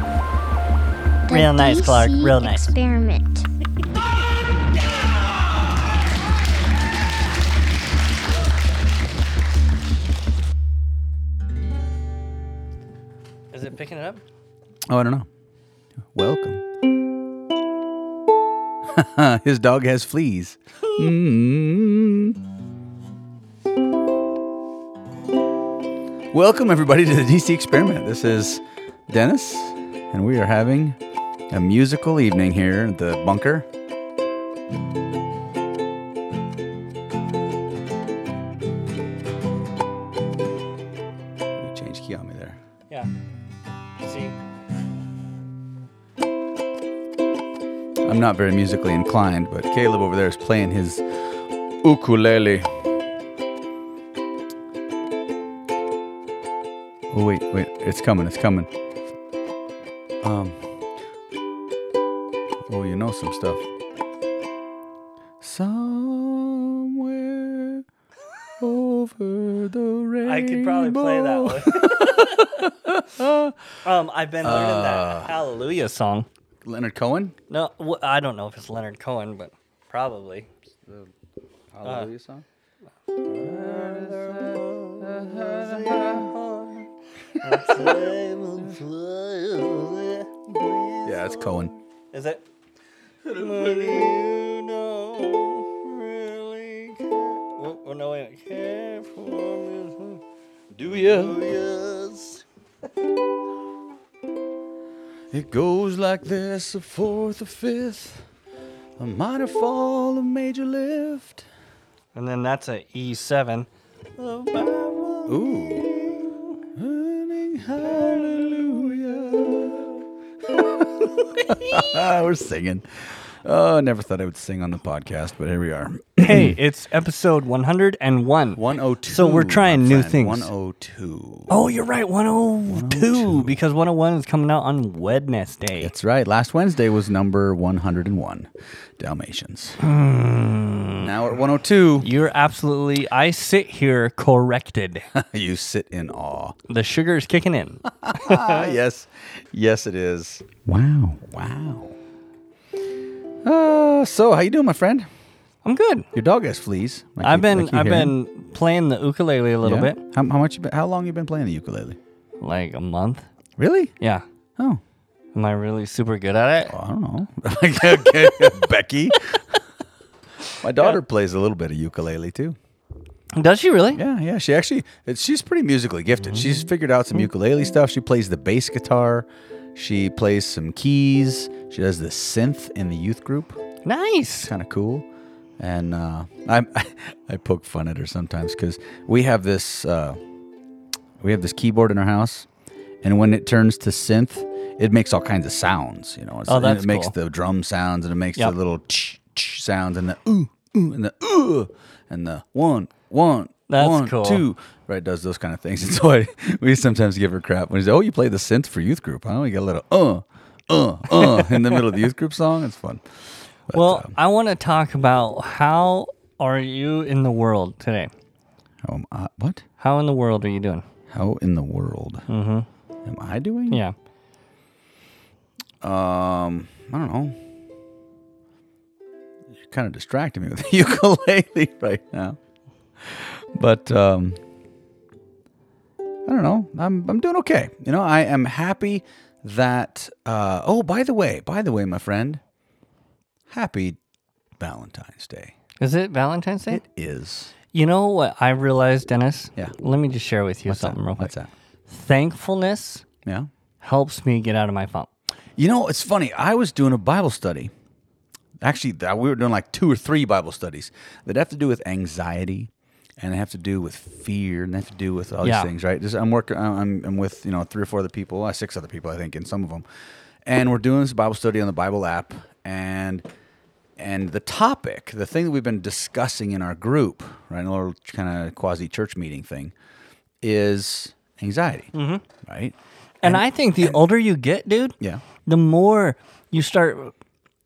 the Real nice, DC Clark, real nice. experiment. Is it picking it up? Oh, I don't know. Welcome. His dog has fleas. Mm. Welcome, everybody, to the DC Experiment. This is Dennis, and we are having a musical evening here at the bunker. Change key on me there. Yeah. See. I'm not very musically inclined, but Caleb over there is playing his ukulele. Oh wait, wait, it's coming, it's coming. Um Oh, you know some stuff. Somewhere over the rainbow. I could probably play that one. um, I've been learning that Hallelujah song. Leonard Cohen? No, wh- I don't know if it's Leonard Cohen, but probably. Hallelujah song? Yeah, it's Cohen. Is it? You don't really care. Oh, oh, no, wait. Care for me. Do you? Yes. It goes like this a fourth, a fifth, a minor fall, a major lift. And then that's a E E7. Ooh. Running hallelujah. We're singing. Oh, I never thought I would sing on the podcast, but here we are. hey, it's episode 101. 102. So we're trying my new friend. things. 102. Oh, you're right, 102, because 101 is coming out on Wednesday. That's right. Last Wednesday was number 101, Dalmatians. Hmm. Now we're at 102. You're absolutely, I sit here corrected. you sit in awe. the sugar is kicking in. Ah, yes. Yes, it is. Wow. Wow. Uh, so how you doing, my friend? I'm good. Your dog has fleas. like I've you- been, like you I've hear. been playing the ukulele a little Yeah? bit, How, how much? You been, how long you been playing the ukulele? like a month. Really? Yeah. Oh, Am I really super good at it? I don't know. Okay, Becky. My daughter plays a little bit of ukulele too. Does she really? Yeah, yeah. She actually, it- she's pretty musically gifted. She's figured out some ukulele stuff. She plays the bass guitar. She plays some keys. She does the synth in the youth group. Nice. kind of cool. And uh, I, I poke fun at her sometimes because we have this uh, we have this keyboard in our house, and when it turns to synth, it makes all kinds of sounds. You know, It's- Oh, and that's it makes cool. the drum sounds and it makes Yep. the little ch ch sounds and the ooh ooh and the ooh and the one one. That's one, cool. two, right? it Does those kind of things, and so I, we sometimes give her crap when she's oh, you play the synth for youth group, huh? We get a little uh, uh, uh in the middle of the youth group song. It's fun. But, uh, Well, I want to talk about how are you in the world today? How am I? Oh, uh, What? How in the world are you doing? How in the world am I doing? Yeah. Um, I don't know. You're kind of distracting me with the ukulele right now. But um, I don't know. I'm I'm doing okay. You know, I am happy that. Uh, oh, by the way, by the way, my friend, happy Valentine's Day Is it Valentine's Day? is. You know what I realized, Dennis? Yeah. Let me just share with you something real quick. What's that? Thankfulness Yeah. helps me get out of my funk. You know, it's funny. I was doing a Bible study. Actually, th- we were doing like two or three Bible studies that have to do with anxiety, and they have to do with fear, and they have to do with all Yeah. these things, right? Just, I'm working. I'm, I'm- I'm with you know three or four other people, uh, six other people, I think, in some of them, and we're doing this Bible study on the Bible app, and and the topic, the thing that we've been discussing in our group, right, in a little kind of quasi church meeting thing, is anxiety, right? And, I think the older you get, dude, Yeah. the more you start